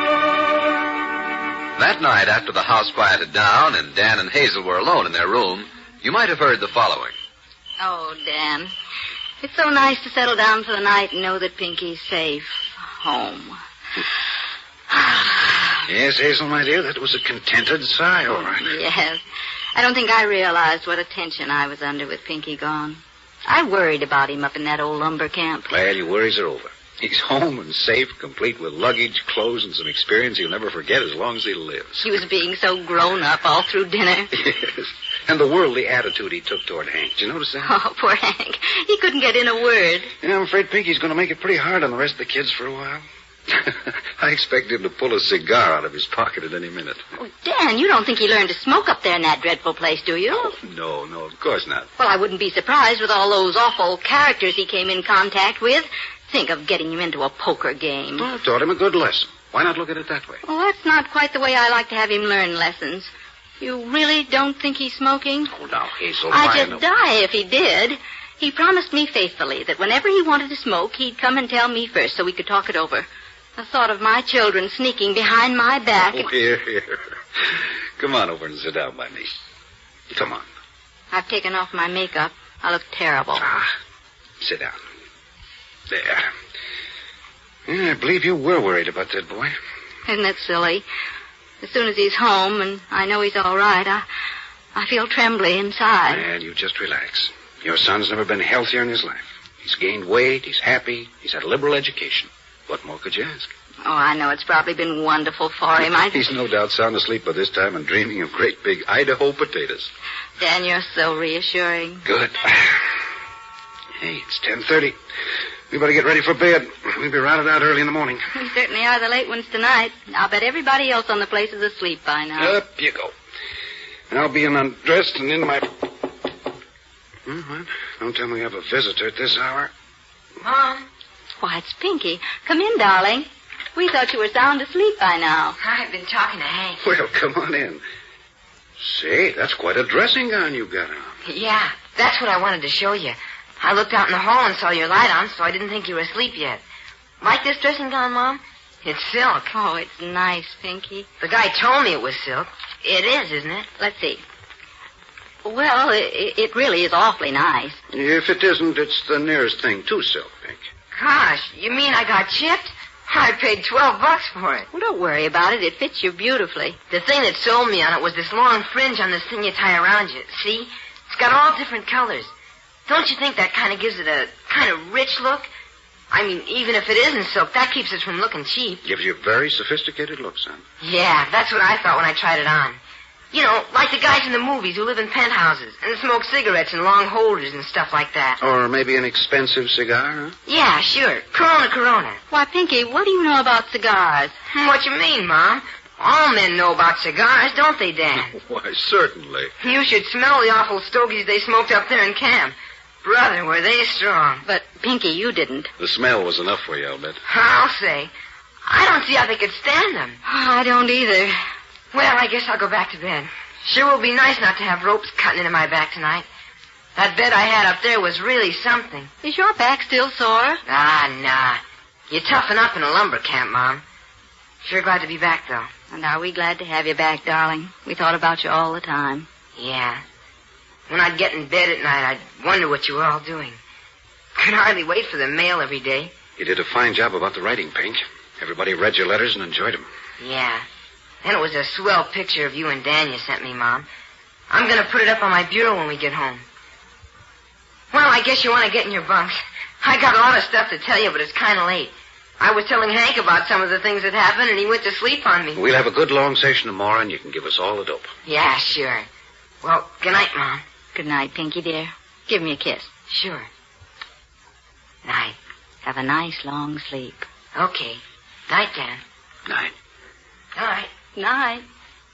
That night, after the house quieted down and Dan and Hazel were alone in their room, you might have heard the following. Oh, Dan. It's so nice to settle down for the night and know that Pinky's safe. Home. yes, Hazel, my dear, that was a contented sigh, all right. Yes. I don't think I realized what a tension I was under with Pinky gone. I worried about him up in that old lumber camp. Well, your worries are over. He's home and safe, complete with luggage, clothes, and some experience he'll never forget as long as he lives. He was being so grown up all through dinner. yes. And the worldly attitude he took toward Hank. Did you notice that? Oh, poor Hank. He couldn't get in a word. Yeah, I'm afraid Pinky's going to make it pretty hard on the rest of the kids for a while. I expect him to pull a cigar out of his pocket at any minute. Oh, Dan, you don't think he learned to smoke up there in that dreadful place, do you? Oh, no, no, of course not. Well, I wouldn't be surprised with all those awful characters he came in contact with. Think of getting him into a poker game. Well, taught him a good lesson. Why not look at it that way? Well, that's not quite the way I like to have him learn lessons. You really don't think he's smoking? Oh, now, Hazel, I'd just no- die if he did. He promised me faithfully that whenever he wanted to smoke, he'd come and tell me first so we could talk it over. The thought of my children sneaking behind my back. Oh, here, here. Come on over and sit down by me. Come on. I've taken off my makeup. I look terrible. Ah, sit down. There. Yeah, I believe you were worried about that boy. Isn't that silly? As soon as he's home and I know he's all right, I, I feel trembly inside. Well, you just relax. Your son's never been healthier in his life. He's gained weight, he's happy, he's had a liberal education. What more could you ask? Oh, I know it's probably been wonderful for him. I... He's no doubt sound asleep by this time and dreaming of great big Idaho potatoes. Dan, you're so reassuring. Good. Hey, it's 10.30. We better get ready for bed. We'll be rounded out early in the morning. We certainly are the late ones tonight. I'll bet everybody else on the place is asleep by now. Up you go. And I'll be in undressed and in my... Hmm, what? Don't tell me we have a visitor at this hour. Mom, Why, it's Pinky. Come in, darling. We thought you were sound asleep by now. I've been talking to Hank. Well, come on in. Say, that's quite a dressing gown you got on. Yeah, that's what I wanted to show you. I looked out in the hall and saw your light on, so I didn't think you were asleep yet. Like this dressing gown, Mom? It's silk. Oh, it's nice, Pinky. The guy told me it was silk. It is, isn't it? Let's see. Well, it, it really is awfully nice. If it isn't, it's the nearest thing to silk, Pink. Gosh, you mean I got chipped? I paid twelve bucks for it. Well, don't worry about it. It fits you beautifully. The thing that sold me on it was this long fringe on this thing you tie around you. See? It's got all different colors. Don't you think that kind of gives it a kind of rich look? I mean, even if it isn't silk, that keeps it from looking cheap. Gives you a very sophisticated look, son. Yeah, that's what I thought when I tried it on. You know, like the guys in the movies who live in penthouses and smoke cigarettes in long holders and stuff like that. Or maybe an expensive cigar, huh? Yeah, sure. Corona, Corona. Why, Pinky, what do you know about cigars? What you mean, Mom? All men know about cigars, don't they, Dan? Why, certainly. You should smell the awful stogies they smoked up there in camp. Brother, were they strong. But, Pinky, you didn't. The smell was enough for you, I'll bet. I'll say. I don't see how they could stand them. Oh, I don't either. Well, I guess I'll go back to bed. Sure will be nice not to have ropes cutting into my back tonight. That bed I had up there was really something. Is your back still sore? Ah, nah. You're toughen up in a lumber camp, Mom. Sure glad to be back, though. And are we glad to have you back, darling? We thought about you all the time. Yeah. When I'd get in bed at night, I'd wonder what you were all doing. Could hardly wait for the mail every day. You did a fine job about the writing, Pink. Everybody read your letters and enjoyed them. Yeah. And it was a swell picture of you and Dan you sent me, Mom. I'm gonna put it up on my bureau when we get home. Well, I guess you want to get in your bunks. I got a lot of stuff to tell you, but it's kind of late. I was telling Hank about some of the things that happened, and he went to sleep on me. We'll have a good long session tomorrow, and you can give us all the dope. Yeah, sure. Well, good night, Mom. Good night, Pinky dear. Give me a kiss. Sure. Night. Have a nice long sleep. Okay. Night, Dan. Night. Night. Night.